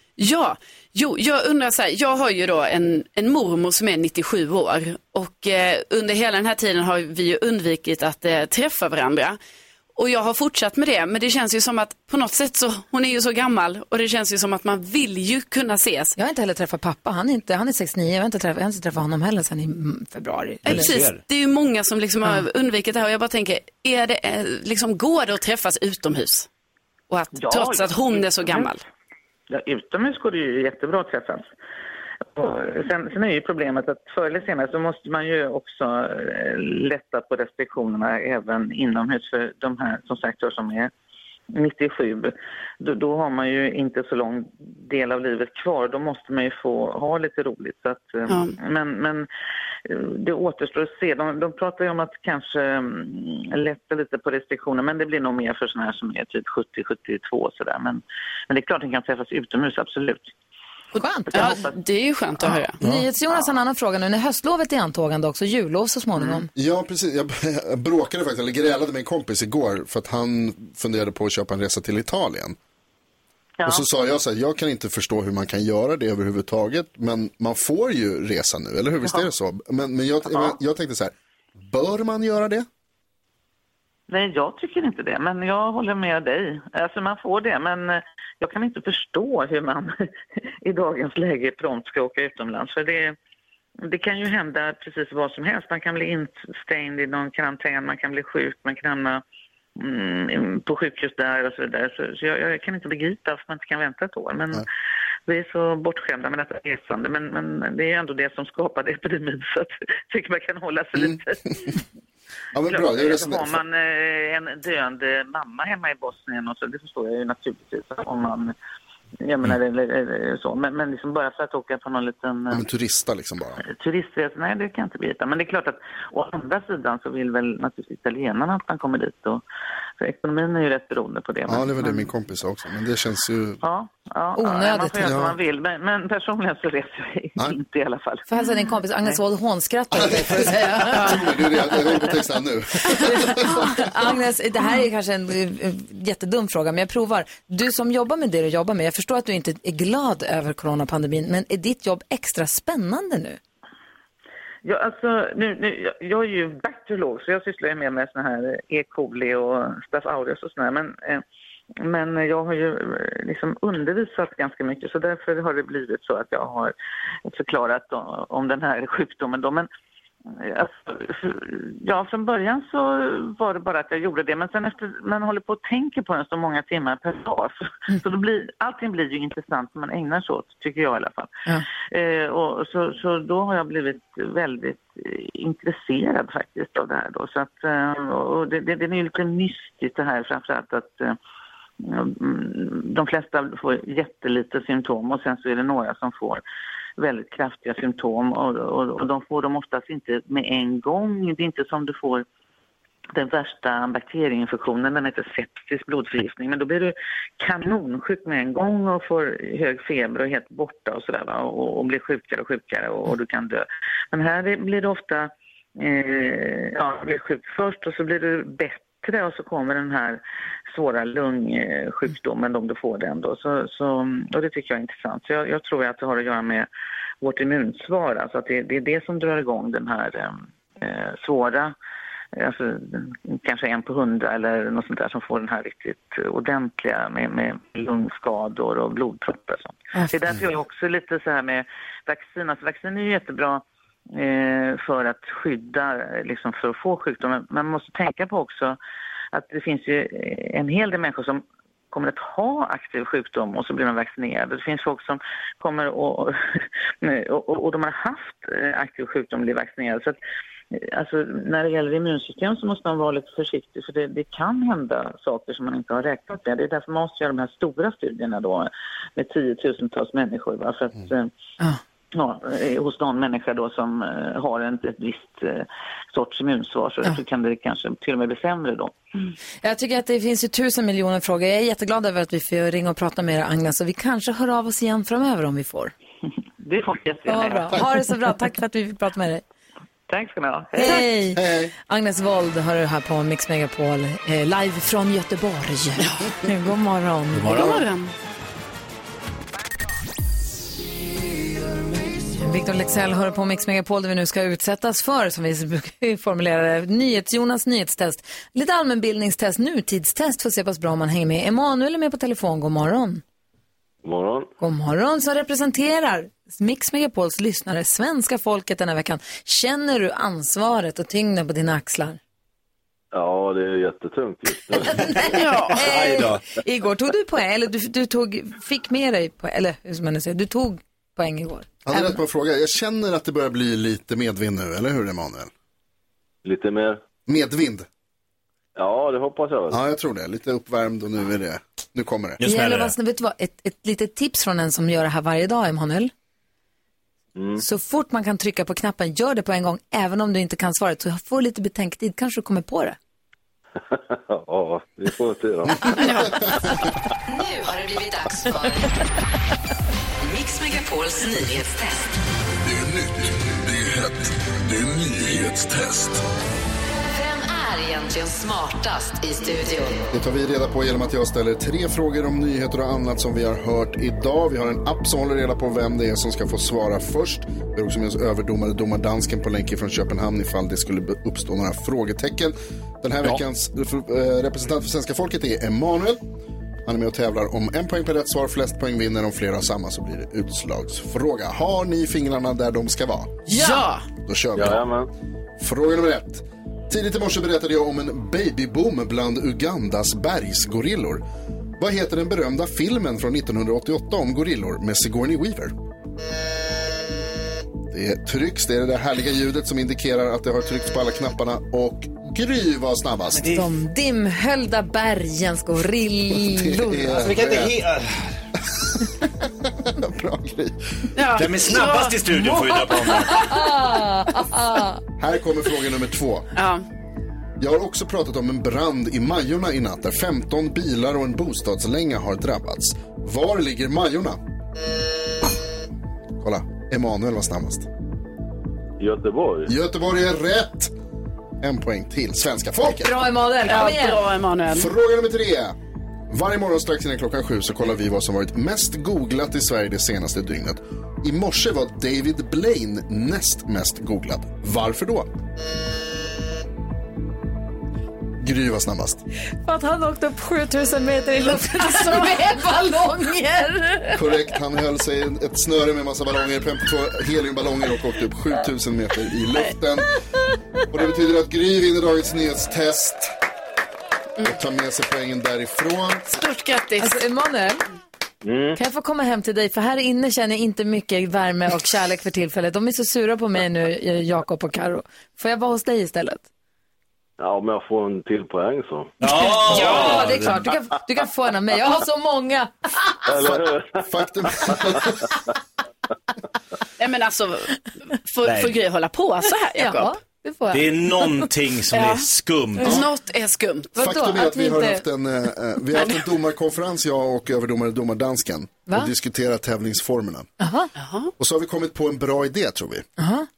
Ja, jo, jag undrar så här, jag har ju då en, en mormor som är 97 år och eh, under hela den här tiden har vi ju undvikit att eh, träffa varandra. Och jag har fortsatt med det, men det känns ju som att på något sätt så, hon är ju så gammal och det känns ju som att man vill ju kunna ses. Jag har inte heller träffat pappa, han är, inte, han är 69, jag har inte träffat, jag har inte träffat honom heller sedan i mm, februari. Ja, precis. Det är ju många som liksom har undvikit det här och jag bara tänker, är det, eh, liksom, går det att träffas utomhus? Och att, Ja, trots att hon är så utomhus. gammal. Ja, utomhus går det ju jättebra att träffas. Och sen, sen är ju problemet att förr eller senare så måste man ju också eh, lätta på restriktionerna även inomhus för de här som sagt då, som är 97, då, då har man ju inte så lång del av livet kvar. Då måste man ju få ha lite roligt. Så att, eh, Ja. Men, men eh, det återstår att se. De, de pratar ju om att kanske mm, lätta lite på restriktioner, men det blir nog mer för sådana här som är typ 70-72 sådär. Men, men det är klart att de kan träffas utomhus, absolut. Skönt. Ja, det är ju skönt att höra. NyhetsJonas har en annan fråga nu, när höstlovet är antagande också, jullov så småningom. Ja, precis. Jag jag bråkade faktiskt, eller grälade med en kompis igår för att han funderade på att köpa en resa till Italien. Och så sa jag så här, jag kan inte förstå hur man kan göra det överhuvudtaget, men man får ju resa nu, eller hur? Visst är det så? Men, men jag, Ja. jag tänkte så här, bör man göra det? Nej, jag tycker inte det, men jag håller med dig. Alltså man får det, men eh, jag kan inte förstå hur man i dagens läge prompt ska åka utomlands. För det, det kan ju hända precis vad som helst. Man kan bli instängd i någon karantän, man kan bli sjuk, man kan hamna mm, på sjukhus där och så vidare. Så, så jag, jag kan inte begripa varför man inte kan vänta ett år. Men vi är så bortskämda med detta resande. Men, men det är ju ändå det som skapade epidemin, så att, jag tycker man kan hålla sig lite Ja, men bra. Klart, Jag så har resonerar. man eh, en döende mamma hemma i Bosnien och så, det förstår jag ju naturligtvis om man, jag menar Mm. eller, eller så, men, men liksom bara för att åka på någon liten eh, Men turista liksom bara. turistresa, nej det kan jag inte begripa. Men det är klart att å andra sidan så vill väl naturligtvis italienarna att man kommer dit och så ekonomin är ju rätt beroende på det. Ja, men- det var det min kompis sa också, men det känns ju... Ja, ja, Onödigt. Ja, man får göra som Ja. man vill, men, men personligen så reser jag inte i alla fall. Får hälsa din kompis Agnes Wold hånskrattar åt dig, får jag säga. Det är det, jag håller på att texta nu. Agnes, det här är kanske en eh, jättedum fråga, men jag provar. Du som jobbar med det du jobbar med, jag förstår att du inte är glad över coronapandemin, men är ditt jobb extra spännande nu? Ja, alltså, nu, nu, jag- jag är ju bakteriolog så jag sysslar ju mer med såna här eh, E. coli och Staph aureus och sådär. Men, eh, men jag har ju eh, liksom undervisat ganska mycket så därför har det blivit så att jag har förklarat om, om den här sjukdomen. Då. Men, eh, alltså, för- ja, från början så var det bara att jag gjorde det men sen efter man håller på och tänker på den så många timmar per dag så, så då blir, allting blir ju intressant när man ägnar sig åt, tycker jag i alla fall. Eh, och så, så då har jag blivit väldigt eh, intresserad faktiskt av det här. Då. Så att, eh, och det, det, det är ju lite mystiskt det här framförallt att eh, mm, de flesta får jättelite symptom och sen så är det några som får väldigt kraftiga symptom och, och, och de får dem oftast inte med en gång. Det är inte som du får den värsta bakterieinfektionen, den heter septisk blodförgiftning. Men då blir du kanonsjuk med en gång och får hög feber och är helt borta och sådär va? Och, och blir sjukare och sjukare och, och du kan dö. Men här är- blir det ofta, eh, ja, du blir sjuk först och så blir du bättre och så kommer den här svåra lungsjukdomen om du får den då. Så, så, och det tycker jag är intressant. Så jag, jag tror att det har att göra med vårt immunsvar, alltså att det, det är det som drar igång den här eh, eh, svåra alltså, kanske en på hundra eller något sånt där som får den här riktigt ordentliga med, med lungskador och blodproppar och sånt. Det är därför jag är också lite så här med vaccin. Alltså vaccin är ju jättebra eh, för att skydda, eh, liksom för att få sjukdomen. Men man måste tänka på också att det finns ju eh, en hel del människor som kommer att ha aktiv sjukdom och så blir de vaccinerade. Det finns folk som kommer och, och, och, och de har haft eh, aktiv sjukdom och blir vaccinerade. Så att, eh, alltså, när det gäller immunsystem så måste man vara lite försiktig för det, det kan hända saker som man inte har räknat med. Det är därför man måste göra de här stora studierna då med tiotusentals människor. Va? För att, eh, ja, eh, hos någon människa då som eh, har en, ett visst eh, sorts immunsvar så, så kan det kanske till och med bli sämre då. Jag tycker att det finns ju tusen miljoner frågor. Jag är jätteglad över att vi får ringa och prata med er, Agnes. Och vi kanske hör av oss igen framöver om vi får. Det får jag Ja, vad bra. Ha det så bra. Tack för att vi fick prata med dig. Tack ska ni ha. Hej! Agnes Wold har du här på Mix Megapol, eh, live från Göteborg. Nu, god morgon. God morgon. God morgon. Victor Lexell hör på Mix Megapol där vi nu ska utsättas för, som vi brukar formulera det, NyhetsJonas nyhetstest. Lite allmänbildningstest, nutidstest för att se pass bra om man hänger med. Emanuel är med på telefon, god morgon. God morgon. God morgon, som representerar Mix Megapols lyssnare, svenska folket den här veckan. Känner du ansvaret och tyngden på dina axlar? Ja, det är jättetungt just nu. Nej då. Igår tog du poäng, eller du, du tog, fick med dig poäng, eller hur ska man nu säga, du tog poäng igår. Jag hade rätt på en fråga. Jag känner att det börjar bli lite medvind nu, eller hur Emanuel? Lite mer. Medvind? Ja, det hoppas jag väl. Ja, jag tror det. Lite uppvärmd och nu är det, nu kommer det. Det gäller att vara- vet du vad, ett, ett litet tips från en som gör det här varje dag, Emanuel. Så fort man kan trycka på knappen, gör det på en gång, även om du inte kan svaret. Så får lite betänketid, kanske du kommer på det. ja, vi får se då. Nu har det blivit dags för Mix Megapols nyhetstest. Det är nytt, det är hett, det är nyhetstest. Vem är egentligen smartast i studion? Det tar vi reda på genom att jag ställer tre frågor om nyheter och annat som vi har hört idag. Vi har en app som håller reda på vem det är som ska få svara först. Vi har också med oss överdomare domardansken på länk från Köpenhamn ifall det skulle uppstå några frågetecken. Den här Ja. veckans eh, representant för svenska folket är Emanuel. Han är med och tävlar om en poäng per rätt svar. Flest poäng vinner. Om flera har samma så blir det utslagsfråga. Har ni fingrarna där de ska vara? Ja! Då kör vi. Fråga nummer ett. Tidigt i morse berättade jag om en babyboom bland Ugandas bergsgorillor. Vad heter den berömda filmen från 1988 om gorillor med Sigourney Weaver? Det trycks, det är det där härliga ljudet som indikerar att det har tryckts på alla knapparna och Gry var snabbast. De dimhöljda bergens gorillor. Det är Alltså, vi kan inte rätt. he- Ja. Vem är snabbast i studion får vi dra på om. Här kommer fråga nummer två. Ja. Jag har också pratat om en brand i Majorna i natt där 15 bilar och en bostadslänga har drabbats. Var ligger Majorna? Kolla, Emanuel var snabbast. Göteborg. Göteborg är rätt! En poäng till svenska folket. Bra Emanuel, kom Ja, igen. bra Emanuel. Fråga nummer tre. Varje morgon strax innan klockan sju så kollar vi vad som varit mest googlat i Sverige det senaste dygnet. I morse var David Blaine näst mest googlad. Varför då? Gry var snabbast. För att han åkte upp 7000 meter i luften med ballonger. Korrekt, han höll sig i ett snöre med massa ballonger, 52 heliumballonger och åkte upp 7000 meter i luften. Och det betyder att Gry vinner dagens nyhetstest och tar med sig poängen därifrån. Stort grattis. Alltså Emanuel, Mm. kan jag få komma hem till dig? För här inne känner jag inte mycket värme och kärlek för tillfället. De är så sura på mig nu, eh, Jakob och Karo. Får jag vara hos dig istället? Ja, om jag får en till poäng så. Ja, det är klart. Du kan, du kan få en av mig. Jag har så många. Eller hur? Faktum. Nej men alltså, får, Nej. får grejer hålla på så här Jakob? Ja, det får jag. Det är någonting som Ja. är skumt. Något är skumt. Faktum är att vi har haft en, eh, eh, vi har haft en domarkonferens, jag och överdomare domardansken, Va? och diskuterat tävlingsformerna. Aha. Och så har vi kommit på en bra idé tror vi. Aha.